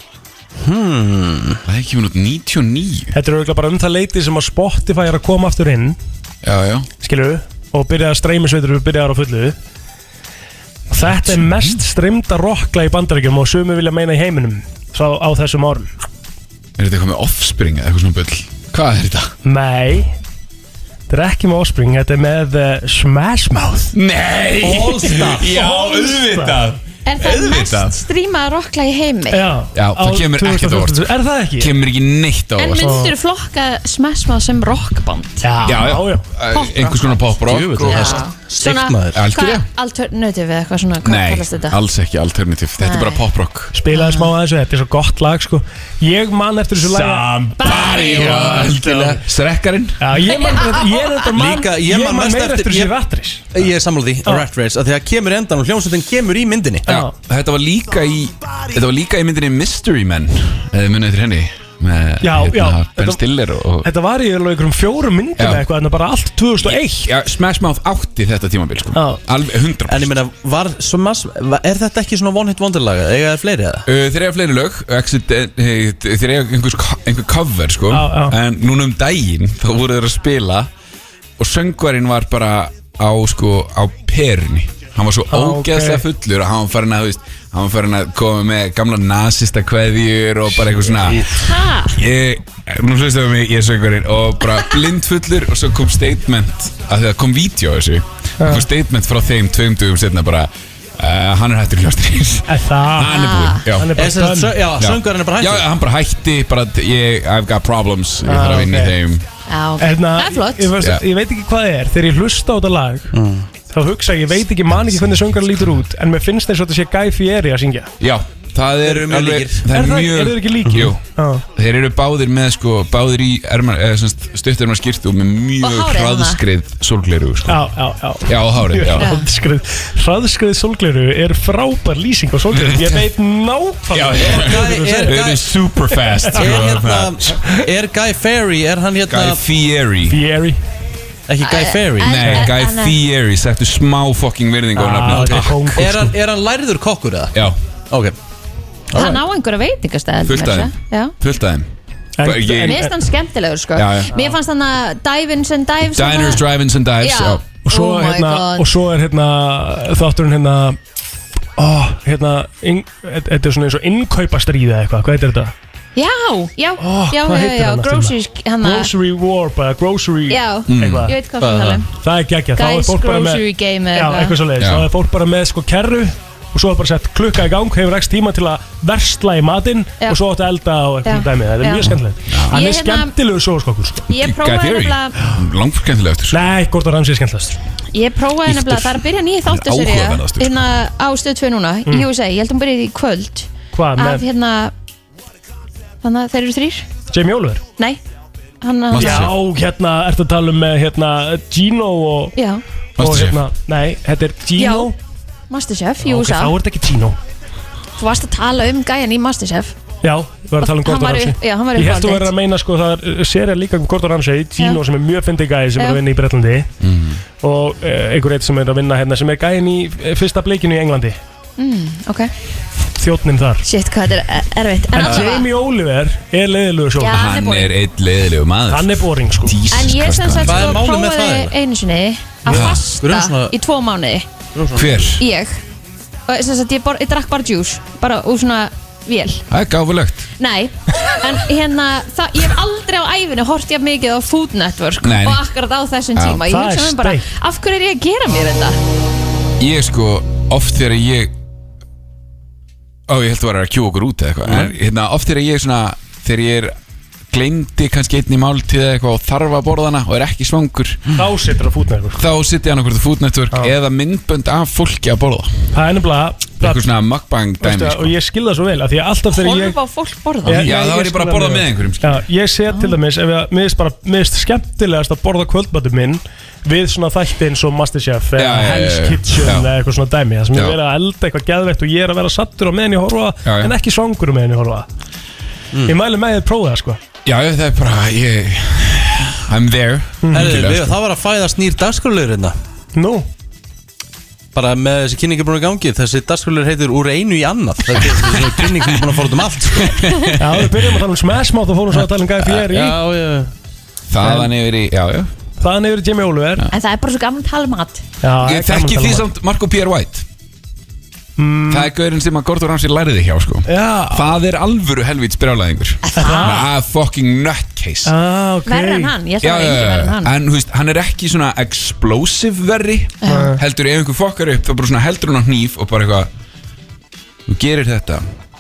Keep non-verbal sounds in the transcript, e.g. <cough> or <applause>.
hmm. Það er kemur út 99 Þetta er auðvitað bara um það leiti sem að Spotify er að koma aftur inn Já, já Skilur Og byrja að streymi sveitur og byrja á fullu Þetta er mest streymda rockla í bandaríkjum Og sömu vilja meina í heiminum Sá á þessum árum Er þetta eitthvað með offspring eða eitthvað svona bull? Hvað er þetta? Nei Þetta er ekki með Offspring, þetta er með uh, Smash Mouth Nei All Star. Já, All Star. auðvitað Er það Auðvitað. mest strímaða rocklag í heimi? Já, Já, það Á kemur ekkert á óvart 2014. Er það ekki? Kemur ekki neitt á En óvart myndur flokka smessmað sem rockband? Já, já, já, Poprock. einhvers konar poprock Djöfull, og- það er Svona, Algjörlega. hvað, alternative eða eitthvað svona, hvað Nei, kallast þetta? alls ekki alternativ Þetta er Nei. bara poprock Spilaði smá aðeins og þetta er svo gott lag sko Ég man eftir þessu lagi Strekkarinn Já, ég man, ég er þetta man Líka, ég man mest meira eftir- eftir þessu ég- vatris Ég er sammála því, Rat Race, að því að kemur í endan og hljómsveitin kemur í myndinni Já, þetta var líka í Þetta var líka í myndinni Mystery Men Eða munið eftir henni Með hérna Já, já, Ben þetta- Stiller og Þetta var í alveg einhverjum fjórum myndum Já. eða eitthvað, en bara allt 2001 Já, Smash Mouth átti þetta tímabil sko Já. Alveg 100% En ég meina, var, svo mass, va- er þetta ekki svona one hit wonder laga? Eða er fleiri eða? Uh, þeir eiga fleiri lög, accident- eh, þeir eiga einhvers, einhver cover sko Já, já. En núna um daginn þá voru þeir að spila Og söngvarinn var bara á sko á perni Hann var svo Ah, ok. ógeðslega fullur og hann var farin að, þú veist, hann var farin að koma með gamla nasista kveðjur og bara eitthvað svona Ha? Ég, nú hlustaðu mig, ég er söngurinn og bara blindfullur og svo kom statement að það kom vídeo af þessu það Ah. kom statement frá þeim tveim dugum setna bara uh, hann er hættur hljóstrís Er það? Ah. hann er búinn, já Hann er bara Er sem sagt done. sö- Já, söngurinn er bara já, hættur hann bara hætti, bara ég, I've got problems ég þarf Ah, að vinna í ok. þeim Já, Erna, það er flott ég, veist, Já. Mm. ég veit ekki hvað það er, þegar ég hlusta á þetta lag Þá hugsa ég, ég veit ekki, man ekki hvernig söngar lítur út En mér finnst eins og þetta sé Guy Fieri að syngja já, það er eru mjög alveg- líkir. það Er er það- eru þeir mjög ekki líkir? Jú. Já. þeir eru báðir með sko, báðir í eh, stuttarmar skýrtu og með mjög Og hárið hérna? þarna. hraðskrið sólgleru sko. Já, já, já já, og hárið, já Ah. <laughs> Hraðskrið, hraðskrið sólgleru er frábær lýsing á sólgleru Ég veit Já, nákvæmlega já. Guy- Þau er eru Guy- super fast sko, Er hérna, er Guy Ferry, er hann Guy hérna, Fieri Fieri ekki Guy Ferry? Nei, Guy Fieri, sættu smá fucking virðing á Ah, nafnum þetta er kóngur, Er sko. hann, er hann læriður kokkur eða? Já, Ok, Hann á einhverja veitingastæð Fullt af þeim. fullt af þeim En- Bara ég- en- Mér finnst hann skemmtilegur sko Já, já. Mér fannst hann að Divins and Dives Diners, Drive-ins and Dives Já. já. og svo, Oh my hérna, God. og svo er hérna þátturinn hérna ó, hérna inn- þetta þetta er svona eins og innkaupastríð eða eitthvað, hvað heitir þetta? Já, já, Ó, já, Oh, hvað já, heitir já, hann aftur grocery hann að- Grocery War, bara grocery Já, eitthvað. ég veit hvað það tala um það er geggja, þá er Guys fólk bara með grocery game já, eða eitthvað svo leiðis, Já. þá er fólk bara með sko kerru og svo er bara sett klukka í gang, hefur ekki tíma til að versla í matinn Já. og svo áttu að elda og Já. eitthvað dæmi, þetta Já. er mjög skemmtilegt hann Ég er hérna- skemmtilegu sjóskokkur sko. Ég prófaði nefnilega Langt skemmtilega eftir sko. nei, hvort að ramsi er skemmtilegast Ég prófaði Ístur. nefnilega, það er að byrja nýja þáttuserja Áhugaverðastur, sko. hérna á stöð 2 núna Mm. Jú, ég segi, ég held að hún byrja í kvöld hvað, af með hérna þannig að þeir eru þrýr Jamie Oliver? Nei, hann að Master- já, hérna, ertu að tala um með hérna Gino og Já, og Masterchef. hérna, nei, þetta er Gino Masterchef, jú, Ok, sá þá er þetta ekki Gino Þú varst að tala um gæjan í Masterchef Já, Já, við varum að tala um Gordon Hann var Ramsay upp- já, hann var upp Ég held á þú verður deild. að meina sko, það er serið líka um Gordon Ramsay Gino Já. sem er mjög fyndið gæði sem er Já. að vinna í Bretlandi Mm. og uh, einhver eitt sem er að vinna hérna sem er gæðin í eh, fyrsta bleikinu í Englandi mm, ok þjóttnin þar Shit, hvað þetta er erfitt En, En allavega- Jamie Oliver er leiðilegu Já, sjóknar hann er Hann boring. eitt leiðilegu maður Hann er boring sko en ég sem sagt Hvað sko er málið með það, prófaði eiginlega? einu sinni að Já. Við fasta erum svona- í tvo mánuði Hver? Ég Og sem sagt, ég, bor, ég drakk bara djús Bara úr svona vél Það er gáfulegt Nei, en hérna það, ég hef aldrei á æfinu hort ég mikið á Food Network Nei, nei. og akkurat á þessum Já. tíma Ég Það hugsa er mér bara, steikt. af hverju er ég að gera mér þetta? Ég sko, oft þegar ég Ó, ég held að vera að kjú okkur út eða eitthvað Mm. En hérna, oft þegar ég er svona Þegar ég er gleymdi kannski einni máltíð eða eitthvað og þarf að borða hana og er ekki svangur Þá situr það fútnæður Þá situr hann okkur fútnættvörk eða myndbönd af fólki að borða Það er nefnilega Eitthvað svona mukbang Veistu dæmi það, sko. og ég skilða svo vel af því að alltaf þegar ég Horfa á fólk borða Já, þá er ég bara að borða skil það með mjög einhverjum, sko. vel. Já, ég sé til dæmis, ef ég miðist bara miðist skemmtilegast að borða kvöldmatum minn við svona þætti eins og Masterchef eða Já, já, já, Hell's já. Kitchen Já. eða eitthvað svona dæmi það sem ég Já. verið að elda eitthvað geðveikt og ég er að vera sattur á meðan ég horfa Já, já. en ekki svangur á meðan ég horfa Ég mæli með því að prófa það sko Já, já, það er bara ég, I'm there Herri, Algjörlega, við, sko. það var að fæðast nýr dagskröluður hérna Nú? Bara með þessi kynningi búin að gangi Þessi dagskröluður heitir úr einu í annað Þetta er þessi <laughs> kynningi búin að fóra út um allt sko. Já, við byrjum að tala um smashmátt og fórum svo að tala um gæði fyrir í Já, já Þaðan yfir í, já, já Þaðan yfir í Jimmy Oliver En það er bara svo gaman að tala um mat Já, Ég þekki um því samt Marco Pierre White Það er gaurinn sem að Gordon Ramsay læriði hjá sko Mm. Já. Það er alvöru helvíts brjálæðingur Það er fucking nutcase ah, Verður en hann, ég ætla Já, já, að já. vera engin verður en hann en þú veist, hann er ekki svona explosive verri Já. heldur ef einhver fokkar upp þá bara svona heldur hann á hníf og bara eitthvað þú gerir þetta